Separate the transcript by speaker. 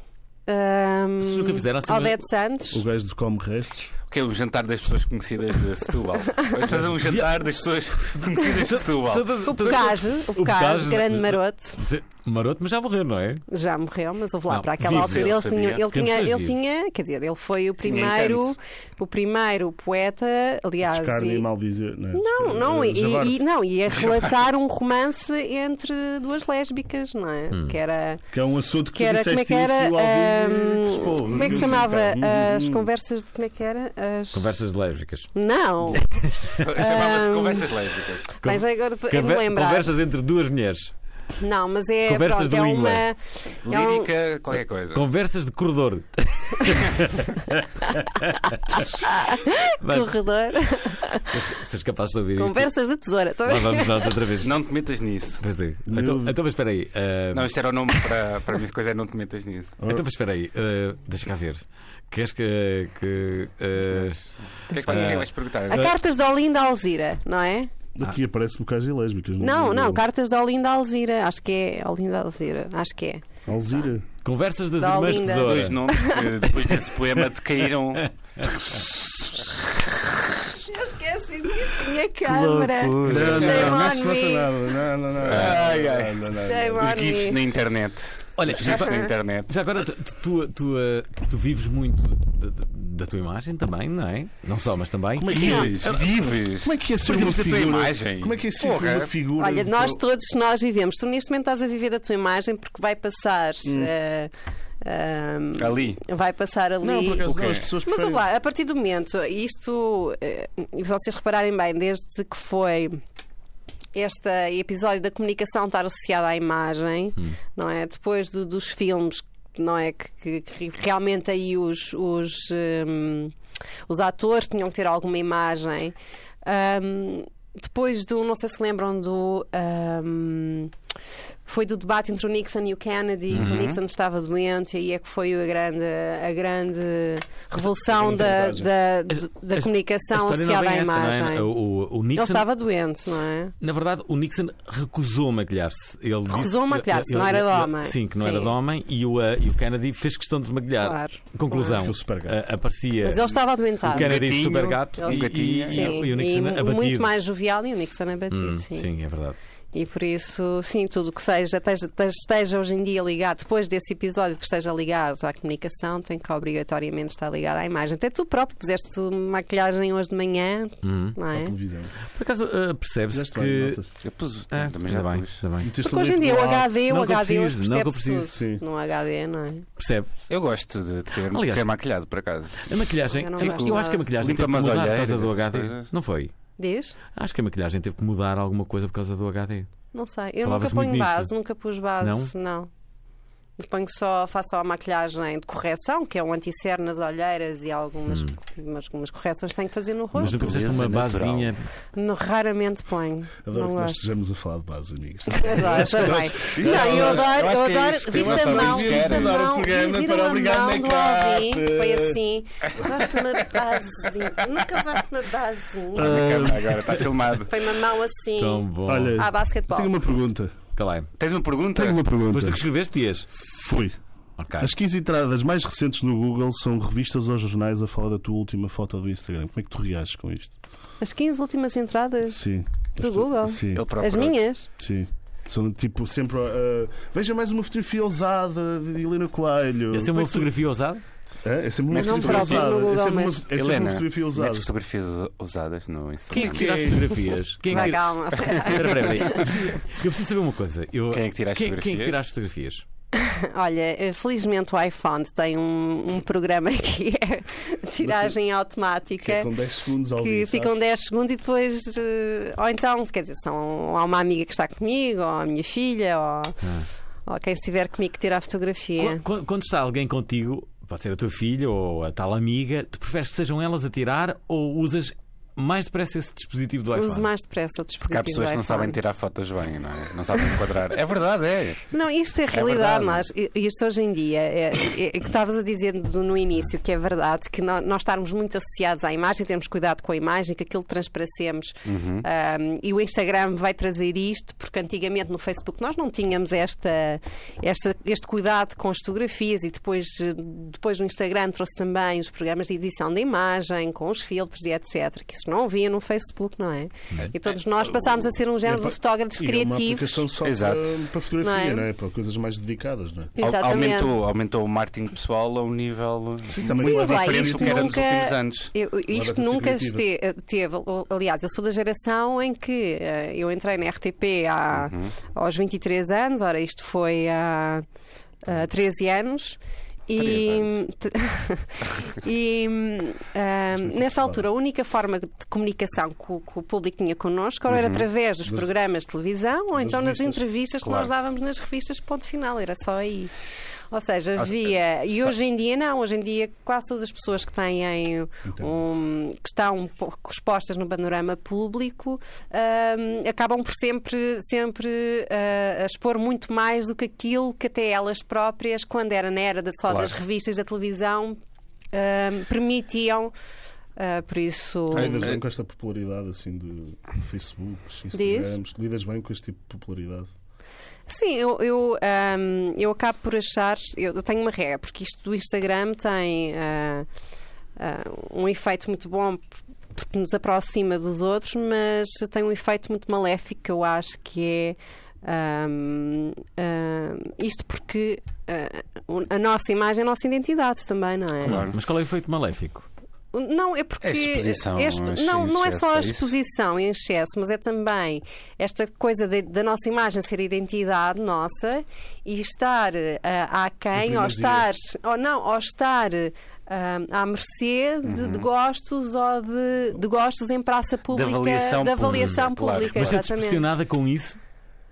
Speaker 1: ahm,
Speaker 2: Vocês nunca fizeram assim uma-
Speaker 1: Odete Santos.
Speaker 3: O gajo de Come Restos.
Speaker 4: O que é o jantar das pessoas conhecidas de Setúbal? Vamos fazer um jantar das pessoas conhecidas de Setúbal.
Speaker 1: O Bocage, o Bocage,
Speaker 2: Bocage, né?
Speaker 1: grande
Speaker 2: não- é?
Speaker 1: maroto.
Speaker 2: Dizer, Maroto, mas já morreu, não é?
Speaker 1: Já morreu, mas houve lá
Speaker 2: Não,
Speaker 1: para aquela
Speaker 2: vive,
Speaker 4: ele
Speaker 1: altura. Ele,
Speaker 4: sabia.
Speaker 1: tinha, ele,
Speaker 2: Temos
Speaker 1: tinha,
Speaker 2: dois
Speaker 1: ele
Speaker 2: vivos.
Speaker 1: tinha, quer dizer, ele foi o
Speaker 4: Tinha
Speaker 1: primeiro, o primeiro poeta, aliás.
Speaker 3: Descarne e
Speaker 1: e-
Speaker 3: mal dizer. Não, é?
Speaker 1: Ah, Não, não, e,
Speaker 3: Javarde.
Speaker 1: e- não, e a relatar um romance entre duas lésbicas, não é?
Speaker 2: Hum.
Speaker 1: Que era.
Speaker 3: Que é um assunto que,
Speaker 1: Que era,
Speaker 3: tu
Speaker 1: como é
Speaker 3: disseste
Speaker 1: que era?
Speaker 3: isso ao um vivo.
Speaker 1: ahm,
Speaker 3: e expôs.
Speaker 1: como é que se chamava?
Speaker 3: Hum.
Speaker 1: As conversas de. Como é que era? As.
Speaker 2: Conversas lésbicas.
Speaker 1: Não!
Speaker 4: Chamava-se
Speaker 1: Ahm.
Speaker 4: Conversas Lésbicas.
Speaker 1: Mas agora eu
Speaker 2: Conver-
Speaker 1: me lembrar.
Speaker 2: Conversas entre duas mulheres.
Speaker 1: Não, mas é.
Speaker 2: Conversas
Speaker 1: pronto,
Speaker 2: de
Speaker 1: é
Speaker 2: língua.
Speaker 1: uma. é um-
Speaker 4: Lírica, qualquer coisa.
Speaker 2: Conversas de corredor. Vai,
Speaker 1: Corredor.
Speaker 2: Seres capazes de ouvir isto.
Speaker 1: Conversas da tesoura. Tô-
Speaker 2: Lá vamos nós outra vez.
Speaker 4: Não te metas nisso.
Speaker 2: Pois é. Então, então, mas espera aí. ah,
Speaker 4: Não, isto era o nome para, para a minha coisa, é não te metas nisso.
Speaker 2: Então, mas espera aí. ah, deixa cá ver. Queres que. que ah,
Speaker 4: O que é que vai- o que é que vais perguntar?
Speaker 1: A Cartas de Olinda Alzira, não é?
Speaker 3: Aqui aparece bocais e lésbicas. é?
Speaker 1: Não, não, Cartas de Olinda Alzira. Acho que é Olinda Alzira. Acho que é.
Speaker 3: Alzira.
Speaker 2: conversas das
Speaker 1: Da
Speaker 2: irmãs
Speaker 1: Olinda.
Speaker 4: Dois
Speaker 2: Tesoura.
Speaker 4: nomes que depois desse poema decaíram.
Speaker 1: Eu esqueci disto, minha câmara.
Speaker 3: Não,
Speaker 1: Shame
Speaker 3: não,
Speaker 1: on
Speaker 3: não se
Speaker 1: me.
Speaker 3: trata nada. Não, não, não.
Speaker 4: Ai, ai.
Speaker 3: Não, não, não, não.
Speaker 1: Shame
Speaker 4: Os
Speaker 1: on
Speaker 4: GIFs na
Speaker 1: me.
Speaker 4: internet.
Speaker 2: Olha,
Speaker 4: Os GIFs na internet.
Speaker 2: Já agora, tu, tu, tu, ah, tu vives muito de- de- da tua imagem também, não é? Não só, mas também.
Speaker 3: Como é que é?
Speaker 4: Vives, vives.
Speaker 3: Como é que é ser
Speaker 4: Por
Speaker 3: uma
Speaker 4: exemplo, da tua
Speaker 3: figura?
Speaker 4: imagem.
Speaker 3: Como é que é ser
Speaker 4: Porra.
Speaker 3: uma figura?
Speaker 1: Olha,
Speaker 3: de-
Speaker 1: nós todos nós vivemos. Tu neste momento estás a viver a tua imagem porque vai passar. eh, ahm,
Speaker 4: Ali.
Speaker 1: vai passar ali.
Speaker 3: Não, por acaso
Speaker 4: Ok.
Speaker 3: não, as pessoas
Speaker 1: Mas
Speaker 3: preferem.
Speaker 1: vamos lá, a partir do momento, isto, eh, e vocês repararem bem, desde que foi este episódio da comunicação estar associada à imagem,
Speaker 3: Hum.
Speaker 1: não é? Depois do- dos filmes, não é? Que, que- que realmente aí os, os, hum, os atores tinham que ter alguma imagem. Hum, depois do, não sei se lembram do. hum, foi do debate entre o Nixon e o Kennedy, que o
Speaker 2: Uhum.
Speaker 1: Nixon estava doente, e aí é que foi a grande, a grande revolução
Speaker 2: é
Speaker 1: da, da, da
Speaker 2: A- a
Speaker 1: comunicação
Speaker 2: história não
Speaker 1: associada
Speaker 2: vem
Speaker 1: à
Speaker 2: essa, não é?
Speaker 1: imagem.
Speaker 2: O, o- o
Speaker 1: Ele
Speaker 2: Nixon,
Speaker 1: estava doente, não é?
Speaker 2: na verdade, o Nixon recusou maquilhar-se. Ele disse-
Speaker 1: Recusou maquilhar-se,
Speaker 2: ele-
Speaker 1: não era de
Speaker 2: ele-
Speaker 1: homem.
Speaker 2: Sim, que não era
Speaker 1: Sim.
Speaker 2: de homem e o, eh, e o Kennedy fez questão de se maquilhar.
Speaker 1: Claro.
Speaker 2: Conclusão,
Speaker 3: Ficou super gato.
Speaker 2: eh, aparecia
Speaker 1: Mas ele
Speaker 2: Ah,
Speaker 1: estava
Speaker 2: é. o
Speaker 1: adoentado.
Speaker 2: Kennedy
Speaker 4: Gatinho,
Speaker 2: super gato e,
Speaker 4: ele-
Speaker 2: e- e- e
Speaker 1: Sim,
Speaker 2: o
Speaker 1: e
Speaker 2: Nixon
Speaker 1: mu-
Speaker 2: abatido.
Speaker 1: muito mais jovial e o Nixon abatido,
Speaker 2: Hum,
Speaker 1: sim.
Speaker 2: sim, é verdade.
Speaker 1: E por isso, sim, tudo que seja, esteja, esteja hoje em dia ligado, depois desse episódio, que esteja ligado à comunicação, tem que obrigatoriamente estar ligado à imagem. Até tu próprio puseste maquilhagem hoje de manhã, não é?
Speaker 3: Televisão.
Speaker 2: Hum. Por acaso, eh,
Speaker 3: Já
Speaker 2: percebe-se
Speaker 3: está,
Speaker 2: que.
Speaker 3: notas.
Speaker 4: Eu pus,
Speaker 2: Ah,
Speaker 4: também já
Speaker 2: ainda bem,
Speaker 4: pus.
Speaker 2: ainda bem.
Speaker 3: Meteste
Speaker 1: Porque hoje em
Speaker 3: ali
Speaker 1: dia o
Speaker 3: com a-
Speaker 1: HD, o
Speaker 2: Não que eu
Speaker 1: HD hoje
Speaker 2: precise, não que eu
Speaker 1: percebe-se
Speaker 3: precise,
Speaker 1: tudo. No HD, não é?
Speaker 2: Percebe?
Speaker 4: Eu gosto de ter de
Speaker 2: Aliás- Ah.
Speaker 4: ser maquilhado, por acaso.
Speaker 2: A maquilhagem.
Speaker 1: Eu não
Speaker 2: Eu,
Speaker 1: gosto
Speaker 2: eu acho que a
Speaker 1: nada.
Speaker 2: maquilhagem teve que
Speaker 4: Limpa-me as
Speaker 2: mudar por
Speaker 4: olheiras, é.
Speaker 2: causa do
Speaker 4: essas
Speaker 2: HD.
Speaker 4: coisas.
Speaker 2: Não foi?
Speaker 1: Diz?
Speaker 2: Acho que a maquilhagem teve que mudar alguma coisa por causa do HD.
Speaker 1: Não sei. Eu nunca
Speaker 2: Falava-se muito
Speaker 1: ponho
Speaker 2: nisso.
Speaker 1: base, nunca pus base,
Speaker 2: Não?
Speaker 1: não. Ponho só, faço só a maquilhagem de correção, que é um anticer nas olheiras e algumas umas, umas correções que tenho que fazer no
Speaker 2: Hum. Mas
Speaker 1: rosto.
Speaker 2: nunca fizeste
Speaker 4: beleza
Speaker 2: uma
Speaker 4: é, natural.
Speaker 2: basinha.
Speaker 1: No- raramente ponho.
Speaker 3: Adoro
Speaker 1: não
Speaker 3: que nós
Speaker 1: gosto.
Speaker 3: estejamos a falar de base, amigos.
Speaker 1: Adoro também.
Speaker 3: é
Speaker 1: Não, eu
Speaker 4: nós- eu acho
Speaker 1: adoro, eu
Speaker 4: que é
Speaker 1: adoro.
Speaker 4: isso que
Speaker 1: Viste
Speaker 4: nós
Speaker 1: a
Speaker 4: também
Speaker 1: mão,
Speaker 4: queremos.
Speaker 1: viste a
Speaker 3: Adoro o é
Speaker 1: mão,
Speaker 3: programa
Speaker 1: e
Speaker 3: para
Speaker 1: viram a
Speaker 3: obrigar
Speaker 1: mão do Alvin.
Speaker 3: make-up.
Speaker 1: Foi assim. Gosto de uma basinha. Nunca usaste uma basinha.
Speaker 4: Na câmara agora, está filmado.
Speaker 1: Foi uma mão assim.
Speaker 2: Tão bom.
Speaker 3: Olha,
Speaker 1: Ah, basquetebol.
Speaker 3: tenho uma pergunta.
Speaker 2: Calai.
Speaker 4: Tens uma pergunta?
Speaker 3: Tenho uma pergunta.
Speaker 2: Depois tu que escreveste dias.
Speaker 3: Fui.
Speaker 2: Ok.
Speaker 3: As 15 entradas mais recentes no Google são revistas ou jornais a falar da tua última foto do Instagram. Como é que tu reages com isto?
Speaker 1: As 15 últimas entradas
Speaker 3: Sim.
Speaker 1: do Google.
Speaker 3: Sim,
Speaker 4: Ele próprio.
Speaker 1: As minhas?
Speaker 3: sim. São tipo sempre. ah, veja mais uma fotografia ousada de Helena Coelho.
Speaker 2: Ia ser
Speaker 3: Como é
Speaker 2: uma
Speaker 3: que tu-
Speaker 2: fotografia ousada?
Speaker 3: É, é sempre uma
Speaker 1: Mas não próprio
Speaker 3: fotografia
Speaker 1: no
Speaker 3: usada. É
Speaker 1: Google
Speaker 3: sempre uma, é
Speaker 1: Maps.
Speaker 3: sempre uma
Speaker 4: Helena,
Speaker 3: fotografia usada.
Speaker 4: metes fotografias usa- usadas no Instagram.
Speaker 2: Quem é que tira as fotografias? Quem é que
Speaker 1: Vai,
Speaker 2: tira-
Speaker 1: calma.
Speaker 2: Espera, espera, espera. Eu preciso- Eu preciso saber uma coisa. Eu-
Speaker 4: Quem é que tira as
Speaker 2: Quem é que
Speaker 4: fotografias?
Speaker 2: tira as fotografias?
Speaker 1: Olha, eh, felizmente o iPhone tem um, um programa que é tiragem
Speaker 3: Que é
Speaker 1: automática.
Speaker 3: com 10 segundos ao
Speaker 1: que
Speaker 3: vivo,
Speaker 1: ficam
Speaker 3: sabes?
Speaker 1: 10 segundos e depois. eh, Ou então, quer dizer, são, ou há uma amiga que está comigo, ou a minha filha, ou,
Speaker 4: Ah.
Speaker 1: ou quem estiver comigo que tira a fotografia.
Speaker 2: Qu- qu- Quando está alguém contigo, pode ser a tua filha ou a tal amiga, tu preferes que sejam elas a tirar ou usas mais depressa esse dispositivo do iPhone?
Speaker 1: Uso mais depressa o dispositivo.
Speaker 4: Porque há pessoas
Speaker 1: do
Speaker 4: que não
Speaker 1: iPhone.
Speaker 4: sabem tirar fotos bem, não é? Não sabem enquadrar. É verdade, é.
Speaker 1: Não, isto é realidade,
Speaker 4: verdade.
Speaker 1: mas i- isto hoje em dia, é, é- é que estavas a dizer do- no início, que é verdade, que nó- nós estarmos muito associados à imagem, termos cuidado com a imagem, que aquilo transparecemos. Um, e o Instagram vai trazer isto, porque antigamente no Facebook nós não tínhamos esta, esta- este cuidado com as fotografias e depois, eh, depois no Instagram trouxe também os programas de edição da imagem, com os filtros e etc. Que isso não havia no Facebook, não é? E todos nós passámos a ser um género de fotógrafos
Speaker 3: E É uma
Speaker 1: criativos.
Speaker 3: aplicação só
Speaker 4: Exato.
Speaker 3: para, para
Speaker 1: Não
Speaker 3: fotografia,
Speaker 1: é?
Speaker 3: não é? Para coisas mais dedicadas, não é?
Speaker 4: Au-
Speaker 1: Exatamente.
Speaker 4: Aumentou, aumentou o marketing pessoal a um nível
Speaker 3: Sim, também é
Speaker 1: Sim,
Speaker 3: leva à
Speaker 1: vai,
Speaker 3: frente
Speaker 4: diferente
Speaker 1: isto
Speaker 4: do que era nos
Speaker 1: nunca-
Speaker 4: últimos anos.
Speaker 1: Eu- eu- isto
Speaker 3: adaptação
Speaker 1: nunca
Speaker 3: criativa.
Speaker 1: este- eh, teve. o- Aliás, eu sou da geração em que eh, eu entrei na RTP há, aos 23 anos, ora, isto foi há ah, 13 anos. E,
Speaker 4: Três anos.
Speaker 1: e, hum, ah, nessa altura a única forma de comunicação que o, que o público tinha connosco ou era através dos programas de televisão ou
Speaker 3: das
Speaker 1: então nas
Speaker 3: revistas.
Speaker 1: entrevistas que nós
Speaker 4: Claro.
Speaker 1: dávamos nas revistas, ponto final, era só aí. Ou seja, havia. E hoje em dia não, hoje em dia quase todas as pessoas que têm um, que estão um pouco expostas no panorama público ahm, acabam por sempre, sempre ah, a expor muito mais do que aquilo que até elas próprias, quando era na era da- só
Speaker 4: Claro.
Speaker 1: das revistas da televisão, ahm, permitiam. Ah, por isso.
Speaker 3: Lidas
Speaker 4: é.
Speaker 3: bem com esta popularidade assim de Facebook, Instagrams, lidas bem com este tipo de popularidade.
Speaker 1: Sim, eu, eu, ahm, eu acabo por achar. Eu, eu tenho uma regra, porque isto do Instagram tem ah, ah, um efeito muito bom p- porque nos aproxima dos outros, mas tem um efeito muito maléfico que eu acho que é. ahm, ahm, isto porque ah, o- a nossa imagem é a nossa identidade também, não é?
Speaker 4: Claro.
Speaker 2: Mas qual é o efeito maléfico?
Speaker 1: Não, é porque.
Speaker 4: É exposição
Speaker 1: é expo-
Speaker 4: em
Speaker 1: não, não é
Speaker 4: excesso,
Speaker 1: só a
Speaker 4: é isso?
Speaker 1: exposição em excesso, mas é também esta coisa de- da nossa imagem ser identidade nossa e estar a aquém,
Speaker 3: Em
Speaker 1: ou
Speaker 3: primazia.
Speaker 1: estar, ou não, ou estar. ah, à mercê de,
Speaker 4: Uhum.
Speaker 1: de gostos ou de, de gostos em praça pública
Speaker 4: avaliação
Speaker 1: da
Speaker 4: pública,
Speaker 1: avaliação
Speaker 4: claro.
Speaker 1: pública,
Speaker 4: Mas
Speaker 2: Mas é estás
Speaker 1: exatamente.
Speaker 2: decepcionada com isso?